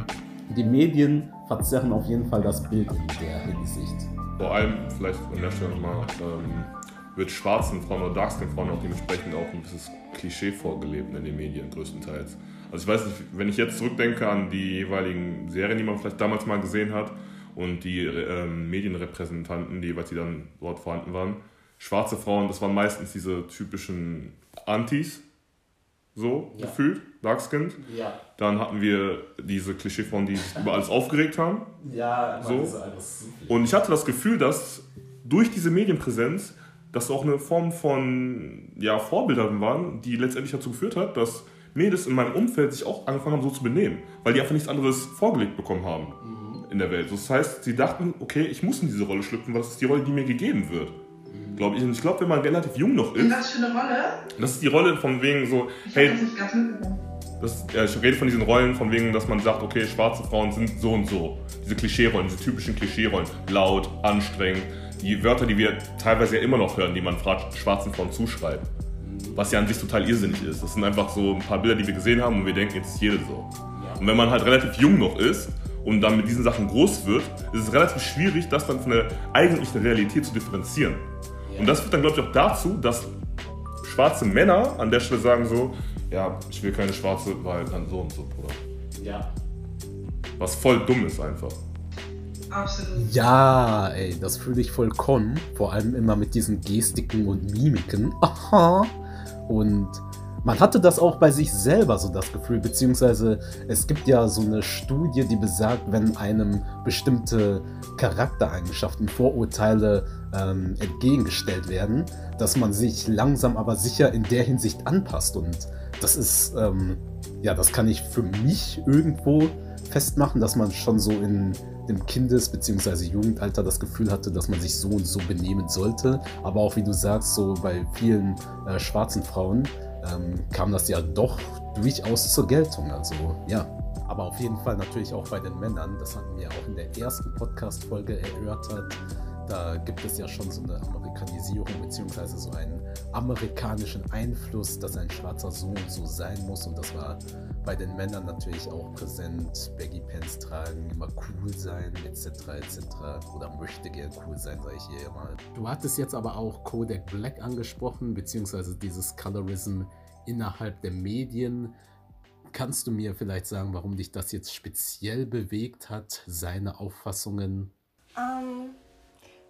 die Medien verzerren auf jeden Fall das Bild in der Hinsicht. Vor allem, vielleicht an der Stelle nochmal, ähm, wird schwarzen Frauen oder darkskin Frauen auch dementsprechend auch ein bisschen Klischee vorgelebt in den Medien größtenteils. Also ich weiß nicht, wenn ich jetzt zurückdenke an die jeweiligen Serien, die man vielleicht damals mal gesehen hat und die ähm, Medienrepräsentanten, die jeweils die dann dort vorhanden waren, schwarze Frauen, das waren meistens diese typischen Antis, so Ja. gefühlt, Darkskinned. Ja. Dann hatten wir diese Klischeefrauen, die sich über alles aufgeregt haben. Ja, So. Und ich hatte das Gefühl, dass durch diese Medienpräsenz das auch eine Form von ja, Vorbildern waren, die letztendlich dazu geführt hat, dass Mädels in meinem Umfeld sich auch angefangen haben, so zu benehmen, weil die einfach nichts anderes vorgelegt bekommen haben in der Welt. Das heißt, sie dachten, okay, ich muss in diese Rolle schlüpfen, weil das ist die Rolle, die mir gegeben wird. Glaube ich. Und ich glaube, wenn man relativ jung noch ist, was für eine Rolle? das ist die Rolle von wegen so, Ich hey, das nicht ganz das, ja, ich rede von diesen Rollen, von wegen, dass man sagt, okay, schwarze Frauen sind so und so. Diese Klischeerollen, diese typischen Klischeerollen. Laut, anstrengend. Die Wörter, die wir teilweise ja immer noch hören, die man schwarzen Frauen zuschreibt. Was ja an sich total irrsinnig ist. Das sind einfach so ein paar Bilder, die wir gesehen haben und wir denken, jetzt ist jede so. Und wenn man halt relativ jung noch ist und dann mit diesen Sachen groß wird, ist es relativ schwierig, das dann von der eigentlichen Realität zu differenzieren. Und das führt dann, glaube ich, auch dazu, dass schwarze Männer an der Stelle sagen so, ja, ich will keine schwarze, weil dann so und so, Bruder. Ja. Was voll dumm ist einfach. Absolut. Ja, ey, das fühle ich vollkommen. Vor allem immer mit diesen Gestiken und Mimiken. Aha. Und man hatte das auch bei sich selber so das Gefühl, beziehungsweise es gibt ja so eine Studie, die besagt, wenn einem bestimmte Charaktereigenschaften, Vorurteile ähm, entgegengestellt werden, dass man sich langsam aber sicher in der Hinsicht anpasst. Und das ist, ähm, ja, das kann ich für mich irgendwo festmachen, dass man schon so in dem Kindes- bzw. Jugendalter das Gefühl hatte, dass man sich so und so benehmen sollte. Aber auch wie du sagst, so bei vielen äh, schwarzen Frauen ähm, kam das ja doch durchaus zur Geltung. Also ja. Aber auf jeden Fall natürlich auch bei den Männern. Das hatten wir auch in der ersten Podcast-Folge erörtert. Da gibt es ja schon so eine Amerikanisierung beziehungsweise so einen amerikanischen Einfluss, dass ein Schwarzer so und so sein muss. Und das war bei den Männern natürlich auch präsent. Baggy Pants tragen, immer cool sein, etc. etc. Oder möchte gern cool sein, sage ich hier mal. Du hattest jetzt aber auch Kodak Black angesprochen, beziehungsweise dieses Colorism innerhalb der Medien. Kannst du mir vielleicht sagen, warum dich das jetzt speziell bewegt hat, seine Auffassungen? Ähm,